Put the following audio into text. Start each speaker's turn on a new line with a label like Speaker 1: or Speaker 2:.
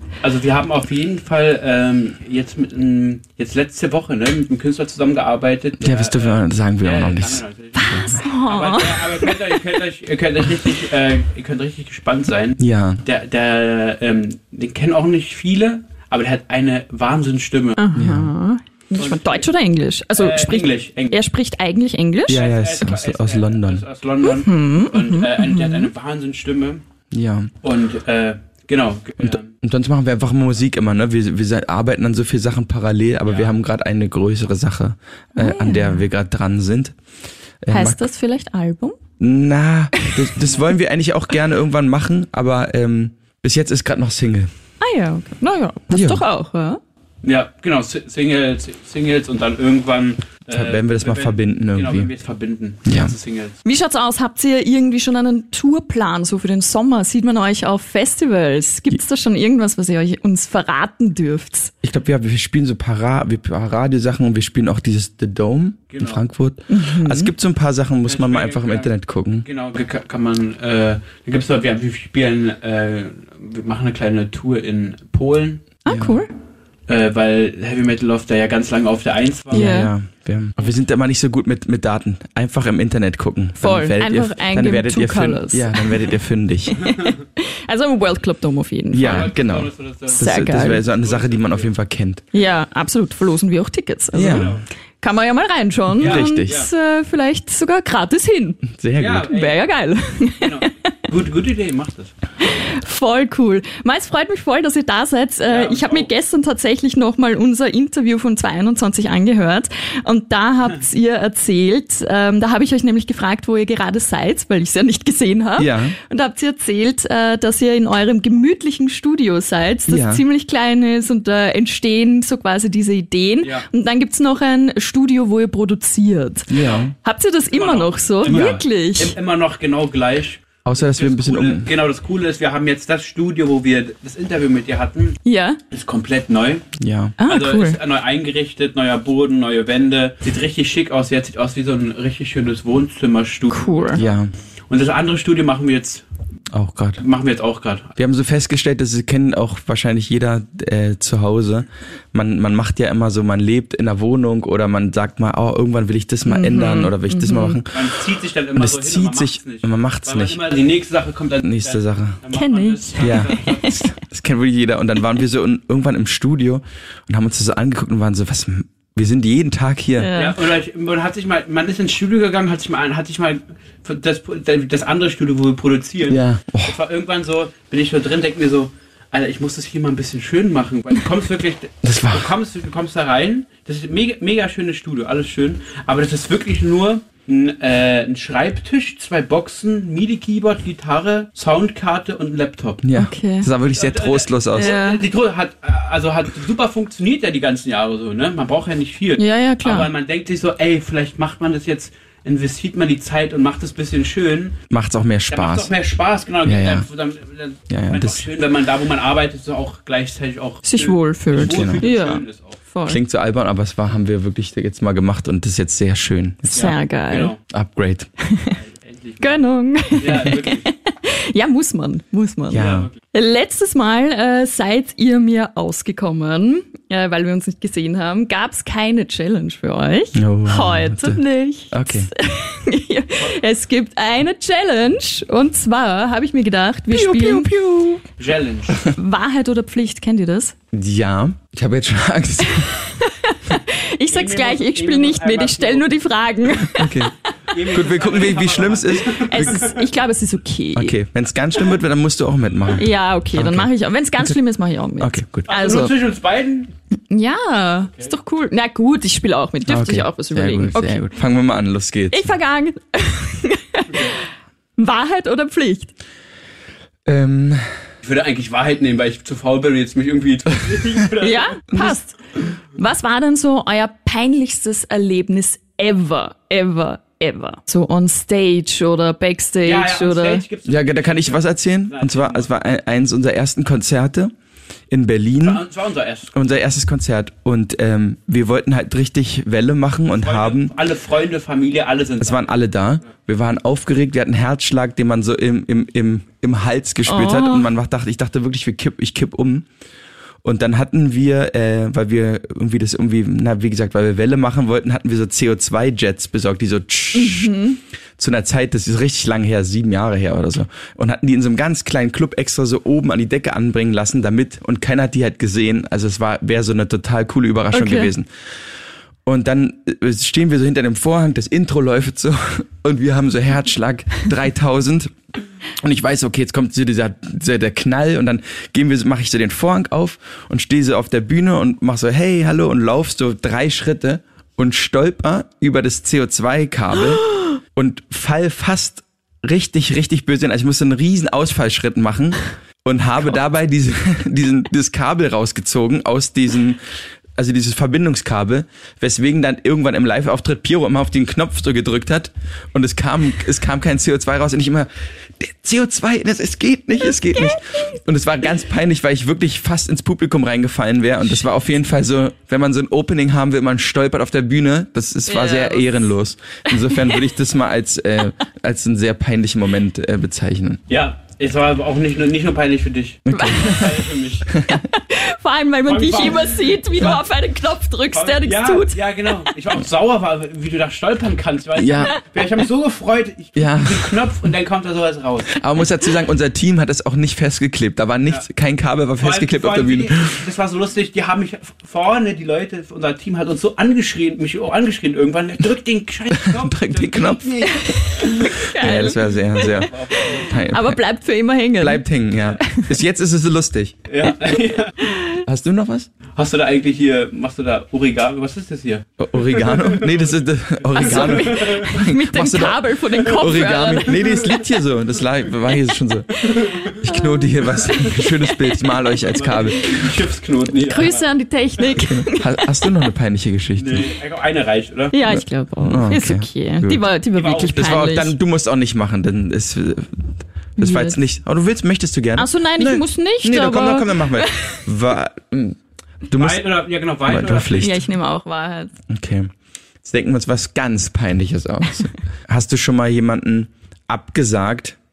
Speaker 1: Also wir haben auf jeden Fall ähm, jetzt mit einem, jetzt letzte Woche ne, mit einem Künstler zusammengearbeitet. äh,
Speaker 2: Ja, das dürfen wir, sagen wir auch noch nichts.
Speaker 1: Was? Aber, der- aber könnt ihr, ihr könnt euch, ihr könnt euch richtig, äh, ihr könnt richtig gespannt sein.
Speaker 2: Ja.
Speaker 1: Der, der, ähm, den kennen auch nicht viele, aber der hat eine Wahnsinnsstimme.
Speaker 3: Aha. Ich mein, Deutsch oder Englisch? Also
Speaker 1: Äh,
Speaker 3: spricht
Speaker 1: Englisch, Englisch.
Speaker 3: er spricht eigentlich Englisch? Hm.
Speaker 2: Ja, ja,
Speaker 1: Er
Speaker 2: ist
Speaker 1: er
Speaker 2: aus,
Speaker 1: er
Speaker 2: aus
Speaker 1: er
Speaker 2: London. Hm. Mhm.
Speaker 1: Ist aus London. und äh, ein- der hat eine Wahnsinnsstimme.
Speaker 2: Ja.
Speaker 1: Und äh, genau. ähm,
Speaker 2: Und sonst machen wir einfach Musik immer, ne? Wir, wir se- arbeiten an so viel Sachen parallel, aber wir haben gerade eine größere Sache, äh, an
Speaker 1: Ah.
Speaker 2: der wir gerade dran sind. Äh,
Speaker 3: Heißt
Speaker 2: Marc-
Speaker 3: das vielleicht Album?
Speaker 2: Na, das, das wollen wir eigentlich auch gerne irgendwann machen, aber ähm, bis jetzt ist gerade noch Single.
Speaker 3: Ah ja, okay. Naja, das
Speaker 2: Ja.
Speaker 3: doch auch, ja?
Speaker 1: ja, genau. Si- Singles, Singles und dann irgendwann. Äh,
Speaker 2: Werden wir das mal verbinden
Speaker 1: Genau,
Speaker 2: irgendwie.
Speaker 1: wenn wir es verbinden. Die
Speaker 2: Ja.
Speaker 1: ganzen Singles.
Speaker 3: Wie schaut's aus? Habt ihr irgendwie schon einen Tourplan so für den Sommer? Sieht man euch auf Festivals? Gibt's da schon irgendwas, was ihr euch uns verraten dürft?
Speaker 2: Ich glaube, wir, wir spielen so Para, wir Paradiosachen und wir spielen auch dieses The Dome in
Speaker 1: Genau.
Speaker 2: Frankfurt. Also es gibt so ein paar Sachen, muss man mal einfach im Internet gucken.
Speaker 1: Genau, ge- ka- kann man. Äh, da gibt's noch, wir, wir spielen, äh, wir machen eine kleine Tour in Polen,
Speaker 3: Ah, cool.
Speaker 1: äh, weil Heavy Metal Love da ja ganz lange auf der Eins war.
Speaker 3: Ja.
Speaker 2: Ja, ja. Wir, haben, aber wir sind immer nicht so gut mit, mit Daten. Einfach im Internet gucken. Dann
Speaker 3: Voll.
Speaker 2: werdet
Speaker 3: Einfach
Speaker 2: ihr,
Speaker 3: eingeben,
Speaker 2: dann werdet
Speaker 3: Two
Speaker 2: ihr
Speaker 3: Colours.
Speaker 2: fündig. Ja, dann werdet ihr fündig.
Speaker 3: Also im World Club Dome auf jeden Fall.
Speaker 2: ja, genau.
Speaker 1: Das, das, das,
Speaker 3: Sehr
Speaker 2: das,
Speaker 3: geil.
Speaker 2: Das wäre so eine Sache, die man auf jeden Fall kennt.
Speaker 3: Ja, absolut. Verlosen wir auch Tickets. Also
Speaker 2: Ja,
Speaker 1: Genau.
Speaker 3: kann man ja mal reinschauen.
Speaker 2: Ja. Richtig.
Speaker 3: Und äh, vielleicht sogar gratis hin.
Speaker 2: sehr
Speaker 1: Ja,
Speaker 2: gut.
Speaker 1: ey,
Speaker 3: Wäre ja geil.
Speaker 1: genau. Gut, gute Idee, macht das.
Speaker 3: Voll cool. Mal, es freut mich voll, dass ihr da seid. Äh,
Speaker 1: Ja,
Speaker 3: ich habe
Speaker 1: mich
Speaker 3: mir
Speaker 1: auch.
Speaker 3: gestern tatsächlich nochmal unser Interview von 2021 angehört und da habt ihr erzählt, ähm, da habe ich euch nämlich gefragt, wo ihr gerade seid, weil ich es ja nicht gesehen habe.
Speaker 2: Ja.
Speaker 3: Und da habt ihr erzählt, äh, dass ihr in eurem gemütlichen Studio seid, das
Speaker 2: Ja.
Speaker 3: ziemlich klein ist und da entstehen so quasi diese Ideen.
Speaker 1: Ja.
Speaker 3: Und dann gibt's noch ein Studio, wo ihr produziert.
Speaker 2: Ja.
Speaker 3: Habt ihr das immer,
Speaker 1: noch.
Speaker 3: noch so?
Speaker 1: Immer.
Speaker 3: Wirklich?
Speaker 1: Im- Immer noch genau gleich.
Speaker 2: Außer, dass wir ein bisschen
Speaker 1: Coole,
Speaker 2: um.
Speaker 1: Genau, das Coole ist, wir haben jetzt das Studio, wo wir das Interview mit dir hatten,
Speaker 3: Ja.
Speaker 1: ist komplett neu.
Speaker 2: Ja.
Speaker 3: Ah,
Speaker 1: also
Speaker 3: cool.
Speaker 1: ist neu eingerichtet, neuer Boden, neue Wände. Sieht richtig schick aus. Jetzt sieht aus wie so ein richtig schönes Wohnzimmerstudio.
Speaker 3: Cool.
Speaker 2: Ja.
Speaker 1: Und das andere Studio machen wir jetzt,
Speaker 2: Auch gerade.
Speaker 1: machen wir jetzt auch gerade.
Speaker 2: Wir haben so festgestellt, das kennen auch wahrscheinlich jeder äh, zu Hause. Man, man macht ja immer so, man lebt in der Wohnung oder man sagt mal, oh, irgendwann will ich das
Speaker 3: Mhm.
Speaker 2: mal ändern oder will ich das mal machen.
Speaker 1: Man zieht sich dann immer
Speaker 2: es
Speaker 1: so hin
Speaker 2: zieht
Speaker 1: und man
Speaker 2: sich-
Speaker 1: macht's nicht.
Speaker 2: man macht's
Speaker 1: Weil man
Speaker 2: nicht.
Speaker 1: Immer die nächste Sache kommt dann.
Speaker 2: Nächste
Speaker 1: dann,
Speaker 2: Sache.
Speaker 1: dann macht
Speaker 3: Kenn
Speaker 1: man
Speaker 3: ich.
Speaker 1: das.
Speaker 2: Ja, das, das kennt wirklich jeder. Und dann waren wir so in, irgendwann im Studio und haben uns das so angeguckt und waren so, was, wir sind jeden Tag hier.
Speaker 1: Ja, oder ich, man hat sich mal, man ist ins Studio gegangen, hat sich mal, hat sich mal das, das andere Studio, wo wir produzieren.
Speaker 2: Ja. Oh,
Speaker 1: Ich war irgendwann so, bin ich so drin, denke mir so, Alter, ich muss das hier mal ein bisschen schön machen, weil du kommst wirklich,
Speaker 2: Das war-
Speaker 1: du kommst, du kommst da rein, das ist ein mega, mega schönes Studio, alles schön, aber das ist wirklich nur ein, äh, ein Schreibtisch, zwei Boxen, MIDI-Keyboard, Gitarre, Soundkarte und ein Laptop.
Speaker 2: ja.
Speaker 3: Okay.
Speaker 2: Das sah wirklich sehr trostlos aus.
Speaker 3: Ja.
Speaker 1: Die Droh hat, äh, also hat super funktioniert ja die ganzen Jahre so, ne? Man braucht ja nicht viel.
Speaker 3: Ja, ja, klar.
Speaker 1: Aber man denkt sich so, ey, vielleicht macht man das jetzt, investiert man die Zeit und macht das bisschen schön.
Speaker 2: Macht's auch mehr
Speaker 1: Dann macht es auch
Speaker 2: Spaß.
Speaker 1: mehr Spaß, genau.
Speaker 2: Ja, ja.
Speaker 1: Dann, dann, dann,
Speaker 2: Ja, ja,
Speaker 1: dann
Speaker 2: das-
Speaker 1: ist auch schön, wenn man da, wo man arbeitet, so auch gleichzeitig auch
Speaker 3: Sich
Speaker 1: schön-
Speaker 3: wohlfühlt.
Speaker 1: sich wohlfühlt
Speaker 3: Genau.
Speaker 1: und
Speaker 3: Ja.
Speaker 1: schön ist auch.
Speaker 3: Voll.
Speaker 2: Klingt so albern, aber es war, haben wir wirklich jetzt mal gemacht und das ist jetzt sehr schön. Jetzt
Speaker 3: Sehr geil.
Speaker 1: Genau.
Speaker 2: Upgrade.
Speaker 1: Endlich mal.
Speaker 3: Gönnung.
Speaker 1: Ja, wirklich.
Speaker 3: Ja, muss man, muss man.
Speaker 2: Ja.
Speaker 3: Letztes Mal äh, seid ihr mir ausgekommen, äh, weil wir uns nicht gesehen haben. Gab es keine Challenge für euch?
Speaker 2: Oh,
Speaker 3: Heute
Speaker 2: warte.
Speaker 3: nicht.
Speaker 2: Okay.
Speaker 3: es gibt eine Challenge und zwar habe ich mir gedacht, wir spielen
Speaker 1: Challenge.
Speaker 3: Wahrheit oder Pflicht. Kennt ihr das?
Speaker 2: Ja, ich habe jetzt schon Angst.
Speaker 3: Ich sag's
Speaker 1: Emil
Speaker 3: gleich, ich
Speaker 1: muss- Emil
Speaker 3: spiele
Speaker 1: muss
Speaker 3: nicht mit,
Speaker 1: einmal
Speaker 3: ich stelle
Speaker 1: so.
Speaker 3: nur die Fragen.
Speaker 2: Okay. Gut, wir gucken, wie, wie schlimm es ist.
Speaker 3: Es ist, ich glaube, es ist okay.
Speaker 2: Okay, wenn es ganz schlimm wird, dann musst du auch mitmachen.
Speaker 3: Ja, okay, dann
Speaker 2: Okay.
Speaker 3: mache ich auch. Wenn es ganz schlimm ist, mache ich auch mit.
Speaker 2: Okay, gut.
Speaker 1: Also nur
Speaker 3: Also,
Speaker 1: zwischen uns beiden?
Speaker 3: ja, ist doch cool. Na gut, ich spiele auch mit. Dürfte
Speaker 2: okay.
Speaker 3: ich auch was
Speaker 2: Sehr
Speaker 3: überlegen.
Speaker 2: gut,
Speaker 3: okay.
Speaker 2: Sehr gut. Fangen wir mal an, los geht's.
Speaker 3: Ich fange an. Wahrheit oder Pflicht?
Speaker 2: Ähm,
Speaker 1: Ich würde eigentlich Wahrheit nehmen, weil ich zu faul bin und jetzt mich irgendwie.
Speaker 3: Ja, passt. Was war denn so euer peinlichstes Erlebnis ever, ever, ever? So on stage oder backstage
Speaker 1: on
Speaker 3: oder?
Speaker 1: Stage gibt's-
Speaker 2: ja, da kann ich was erzählen. Und zwar, es war ein- eins unserer ersten Konzerte in Berlin.
Speaker 1: Das war unser erstes.
Speaker 2: Unser erstes Konzert. Und ähm, wir wollten halt richtig Welle machen und haben.
Speaker 1: Alle Freunde, Familie, alle sind
Speaker 2: Es waren alle da. Wir waren aufgeregt, wir hatten einen Herzschlag, den man so im, im, im, im Hals gespürt hat. Und man war- dachte, ich dachte wirklich, wir kipp, ich kipp um. Und dann hatten wir, äh, weil wir irgendwie das irgendwie, na wie gesagt, weil wir Welle machen wollten, hatten wir so CO2-Jets besorgt, die so tsch, zu einer Zeit, das ist richtig lange her, sieben Jahre her oder so. Und hatten die in so einem ganz kleinen Club extra so oben an die Decke anbringen lassen, damit, und keiner hat die halt gesehen. Also es war, wäre so eine total coole Überraschung
Speaker 3: Okay.
Speaker 2: gewesen. Und dann äh, stehen wir so hinter dem Vorhang, das Intro läuft so und wir haben so Herzschlag 3000 und ich weiß, okay, jetzt kommt so dieser, dieser der Knall und dann gehen wir, mache ich so den Vorhang auf und stehe so auf der Bühne und mach so hey, hallo und lauf so drei Schritte und stolper über das CO2-Kabel und fall fast richtig, richtig böse hin. Also ich musste einen riesen Ausfallschritt machen und habe dabei diese, diesen, dieses Kabel rausgezogen aus diesen, also dieses Verbindungskabel, weswegen dann irgendwann im Live-Auftritt Piero immer auf den Knopf so gedrückt hat und es kam, es kam kein CO2 raus und ich immer, "Der CO2, das, es geht nicht, es geht, nicht. Und es war ganz peinlich, weil ich wirklich fast ins Publikum reingefallen wäre und das war auf jeden Fall so, wenn man so ein Opening haben will, man stolpert auf der Bühne, das ist, war
Speaker 3: Ja,
Speaker 2: sehr
Speaker 3: das-
Speaker 2: ehrenlos. Insofern würde ich das mal als, äh, als einen sehr peinlichen Moment äh, bezeichnen.
Speaker 1: Ja, es war aber auch nicht nur, nicht nur peinlich für dich. Peinlich für mich.
Speaker 3: Vor allem, weil man
Speaker 1: Vor allem-
Speaker 3: dich
Speaker 1: vor allem-
Speaker 3: immer sieht, wie du auf einen Knopf drückst, der nichts
Speaker 1: ja,
Speaker 3: tut.
Speaker 1: Ja, genau. Ich war auch sauer, weil- wie du da stolpern kannst. Weißt
Speaker 2: Ja.
Speaker 1: du? Ich habe mich so gefreut, ich
Speaker 2: Ja.
Speaker 1: ja. den Knopf und dann kommt da sowas raus.
Speaker 2: Aber man muss dazu sagen, unser Team hat es auch nicht festgeklebt. Da war nichts, kein Kabel war
Speaker 1: Vor allem-
Speaker 2: festgeklebt
Speaker 1: vor
Speaker 2: auf der
Speaker 1: allem
Speaker 2: Bühne.
Speaker 1: Die, das war so lustig, die haben mich vorne, die Leute, unser Team hat uns so angeschrien, mich auch angeschrien irgendwann, drück den scheiß Knopf.
Speaker 2: Drück
Speaker 1: das
Speaker 2: den
Speaker 1: geht
Speaker 2: Knopf.
Speaker 1: nicht.
Speaker 2: Ja, das war sehr, sehr. Nein,
Speaker 3: Aber bleibt für immer hängen.
Speaker 2: bleibt hängen, ja. Bis jetzt ist es so lustig.
Speaker 1: Ja.
Speaker 2: Hast du noch was?
Speaker 1: Hast du da eigentlich hier, machst du da Origami? Was ist das hier?
Speaker 2: O- Oregano? Nee, das ist äh,
Speaker 3: Also
Speaker 2: Oregano.
Speaker 3: mit, mit dem
Speaker 2: Machst du da
Speaker 3: Kabel von den Kopfhörern.
Speaker 2: Origami. Nee, nee, es liegt hier so. Das lag- war hier schon so. Ich knote hier was. Schönes Bild. Ich mal euch als Kabel.
Speaker 1: Schiffsknoten hier.
Speaker 3: Grüße an die Technik.
Speaker 2: Ha- Hast du noch eine peinliche Geschichte?
Speaker 1: Nee, ich glaub, eine reicht, oder?
Speaker 3: Ja, ich glaube auch.
Speaker 2: Ah, okay.
Speaker 3: Ist okay.
Speaker 2: Gut.
Speaker 3: Die war, die war
Speaker 1: war
Speaker 3: wirklich
Speaker 1: auch-
Speaker 2: Das war auch
Speaker 3: peinlich.
Speaker 2: dann, du musst auch nicht machen, denn es, das war
Speaker 3: Weird.
Speaker 2: jetzt nicht. Aber du willst, möchtest du gerne?
Speaker 3: Ach so, nein, ich muss nicht,
Speaker 2: Nee, dann komm, dann
Speaker 3: aber-
Speaker 2: komm, dann mach mal. War, mm, du musst.
Speaker 1: Wein oder, ja genau,
Speaker 2: Aber
Speaker 1: Wein
Speaker 2: du
Speaker 1: oder
Speaker 2: Pflicht.
Speaker 3: ja, ich nehme auch Wahrheit.
Speaker 2: Okay. Jetzt denken wir uns was ganz Peinliches aus. Hast du schon mal jemanden abgesagt,